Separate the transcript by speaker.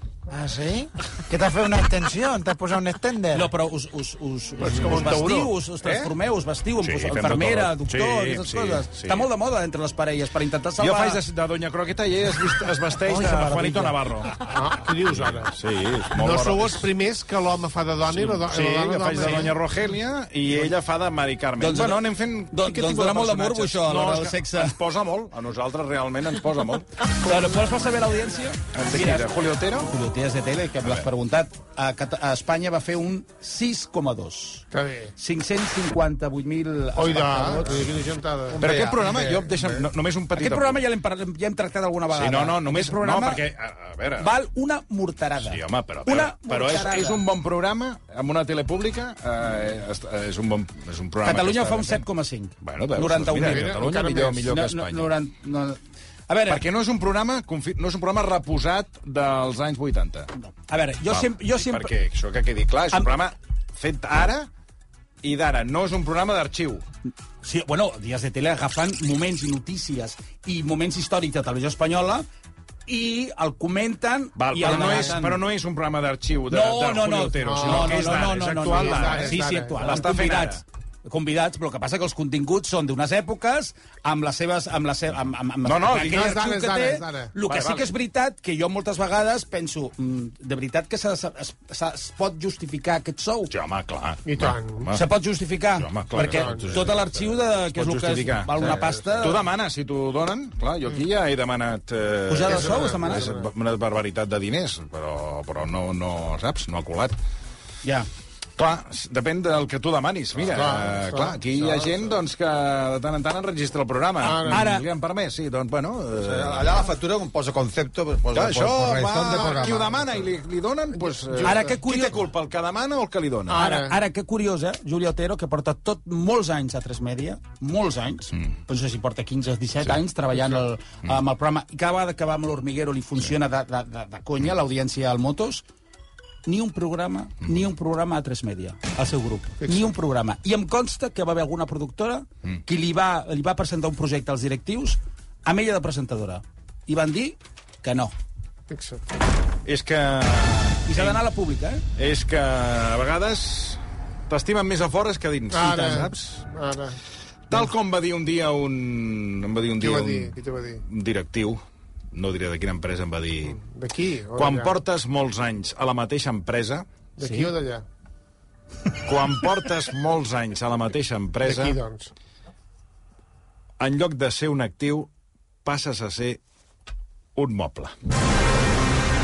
Speaker 1: Ah, sí? Que t'has fet una extensió, t'has posat un extender.
Speaker 2: No, però us, us, us, us,
Speaker 1: és com
Speaker 2: us
Speaker 1: un
Speaker 2: vestiu,
Speaker 1: tauró.
Speaker 2: us, us transformeu, us vestiu,
Speaker 3: Eh? Sí,
Speaker 2: sí,
Speaker 3: fem de
Speaker 2: enfermera,
Speaker 3: tot.
Speaker 2: doctor,
Speaker 3: Sí,
Speaker 2: aquestes
Speaker 3: sí,
Speaker 2: coses.
Speaker 3: sí.
Speaker 2: Està molt de moda entre les parelles per intentar
Speaker 3: Jo
Speaker 2: salvar...
Speaker 3: faig de, de Doña Croqueta i ell es, vist- es vesteix
Speaker 2: Ai,
Speaker 3: de
Speaker 2: que meravella.
Speaker 3: Juanito Navarro.
Speaker 4: Ah, què dius ara?
Speaker 3: Sí, és molt
Speaker 4: No
Speaker 3: hora.
Speaker 4: sou els primers que l'home fa de dona
Speaker 3: Sí,
Speaker 4: i la, do
Speaker 3: sí,
Speaker 4: i la dona
Speaker 3: jo faig de
Speaker 4: d'home.
Speaker 3: Doña Rogelia i ella fa de Mari Carmen.
Speaker 2: Doncs-
Speaker 3: bueno, anem fent...
Speaker 2: doncs-
Speaker 3: aquest
Speaker 2: doncs
Speaker 3: tipus de
Speaker 2: dona molt de
Speaker 3: personatges.
Speaker 2: morbo, això, a l'hora
Speaker 3: és
Speaker 2: del
Speaker 3: que
Speaker 2: sexe.
Speaker 3: Ens posa molt. A nosaltres realment ens posa molt.
Speaker 2: Claro, pots fer saber l'audiència?
Speaker 3: Ens Julio Otero?
Speaker 2: Julio sortides de tele que m'has preguntat, a, Cata- a Espanya va fer un 6,2. 558.000 espectadors.
Speaker 3: Però aquest programa, jo deixa'm no, només un petit...
Speaker 2: eh, Aquest programa ja l'hem parlat- ja hem tractat alguna vegada.
Speaker 3: Sí, no, no, només...
Speaker 2: Aquest programa
Speaker 3: No, perquè, a, a veure...
Speaker 2: val una
Speaker 3: Sí,
Speaker 2: morterada.
Speaker 3: home, però,
Speaker 2: Una
Speaker 3: però, però és,
Speaker 2: morterada.
Speaker 3: és un bon programa amb una tele pública. Eh, és, és, un bon, és un programa
Speaker 2: Catalunya
Speaker 3: que
Speaker 2: fa un
Speaker 3: està ben fet. eh?
Speaker 2: 7,5.
Speaker 3: Bueno, veus,
Speaker 2: 91.
Speaker 3: doncs mira, Catalunya
Speaker 2: Encara
Speaker 3: millor,
Speaker 2: més.
Speaker 3: millor que
Speaker 2: No, no,
Speaker 3: Espanya.
Speaker 2: 90, no, a veure,
Speaker 3: Perquè no és un programa, confi- no és un programa reposat dels anys 80.
Speaker 2: A veure, jo sempre- jo sempre-
Speaker 3: Perquè això que quedi clar, és un programa fet ara i d'ara. No és un programa d'arxiu.
Speaker 2: Sí, bueno, dies de tele agafant moments i notícies i moments històrics de televisió espanyola i el comenten
Speaker 3: Val,
Speaker 2: i
Speaker 3: però,
Speaker 2: el
Speaker 3: no és,
Speaker 2: relaten.
Speaker 3: però no és un programa d'arxiu de,
Speaker 2: no,
Speaker 3: de
Speaker 2: no,
Speaker 3: Julio
Speaker 2: no,
Speaker 3: Otero,
Speaker 2: no,
Speaker 3: sinó
Speaker 2: no,
Speaker 3: que és
Speaker 2: no,
Speaker 3: d'ara,
Speaker 2: no,
Speaker 3: és
Speaker 2: no, no,
Speaker 3: actual
Speaker 2: no, no,
Speaker 3: d'ara.
Speaker 2: Sí, sí, actual.
Speaker 3: L'està
Speaker 2: Amb
Speaker 3: fent
Speaker 2: convidats.
Speaker 3: ara.
Speaker 2: convidats, però el que passa que els continguts són d'unes èpoques amb les seves... Amb les seves amb, amb, amb,
Speaker 3: No, no,
Speaker 2: amb
Speaker 3: dic- no, és
Speaker 2: aquell
Speaker 3: d'ara,
Speaker 2: arxiu
Speaker 3: és
Speaker 2: que
Speaker 3: d'ara,
Speaker 2: té.
Speaker 3: és d'ara.
Speaker 2: El que
Speaker 3: Vale,
Speaker 2: sí
Speaker 3: vale.
Speaker 2: que és veritat, que jo moltes vegades penso, mm, de veritat que se, se, es, se, es pot justificar aquest sou?
Speaker 3: Sí, home, clar.
Speaker 4: I tant.
Speaker 2: Se pot justificar?
Speaker 3: Sí, home, clar,
Speaker 2: perquè
Speaker 3: clar, clar.
Speaker 2: tot l'arxiu, de,
Speaker 3: Es
Speaker 2: que és
Speaker 3: pot
Speaker 2: el que es,
Speaker 3: justificar.
Speaker 2: val una
Speaker 3: Sí. Tota-
Speaker 2: pasta...
Speaker 3: Tu demanes, si t'ho donen. Clar, jo aquí ja he demanat... Eh,
Speaker 2: Pujada de
Speaker 3: és-
Speaker 2: sou, has demanat?
Speaker 3: és Una barbaritat de diners, però, però no, no, saps, no ha colat.
Speaker 2: Ja.
Speaker 3: Clar, s- depèn del que tu demanis. Mira, clar,
Speaker 2: Clar,
Speaker 3: eh,
Speaker 2: clar,
Speaker 3: clar aquí hi ha
Speaker 2: clar,
Speaker 3: gent doncs, que de tant en tant enregistra el programa.
Speaker 2: Ara. Ara.
Speaker 3: Li han permès, sí, doncs, bueno... Eh,
Speaker 5: Allà la factura on posa concepto... Pues,
Speaker 2: Doncs,
Speaker 5: posa,
Speaker 3: Clar, això
Speaker 5: posa,
Speaker 3: va, qui ho demana i li, li donen, doncs, eh,
Speaker 2: Ara, que
Speaker 3: qui té culpa, el que demana o el que li dona?
Speaker 2: Ara, ara, que curiós, eh? Júlia Otero, que porta tot molts anys a 3 Media, molts anys, mm. no sé si porta 15 o 17 sí. anys treballant el, mm. amb el programa, i cada vegada que va amb l'Hormiguero li funciona de, de, de, de conya l'audiència al Motos, ni un programa, ni un programa a 3 Media, al seu grup. Ni un programa. I em consta que va haver alguna productora mm. que li va, li va presentar un projecte als directius amb ella de presentadora. I van dir que no.
Speaker 4: Fixa't.
Speaker 3: És que...
Speaker 2: I s'ha d'anar a la pública, eh?
Speaker 3: És que a vegades t'estimen més a fora que a dins.
Speaker 4: Ara.
Speaker 3: Saps?
Speaker 4: Ara.
Speaker 3: Tal com va dir un dia un... Em va dir un
Speaker 4: Qui ho
Speaker 3: dia
Speaker 4: va
Speaker 3: un,
Speaker 4: dir? Qui t'ho va dir?
Speaker 3: un directiu, no diré de quina empresa, em va
Speaker 4: Mm.
Speaker 3: dir...
Speaker 4: D'aquí? o
Speaker 3: Quan
Speaker 4: d'allà?
Speaker 3: portes molts anys a la mateixa empresa...
Speaker 4: D'aquí o d'allà?
Speaker 3: Quan portes molts anys a la mateixa empresa,
Speaker 4: D'aquí, doncs.
Speaker 3: en lloc de ser un actiu, passes a ser un moble.
Speaker 2: Això,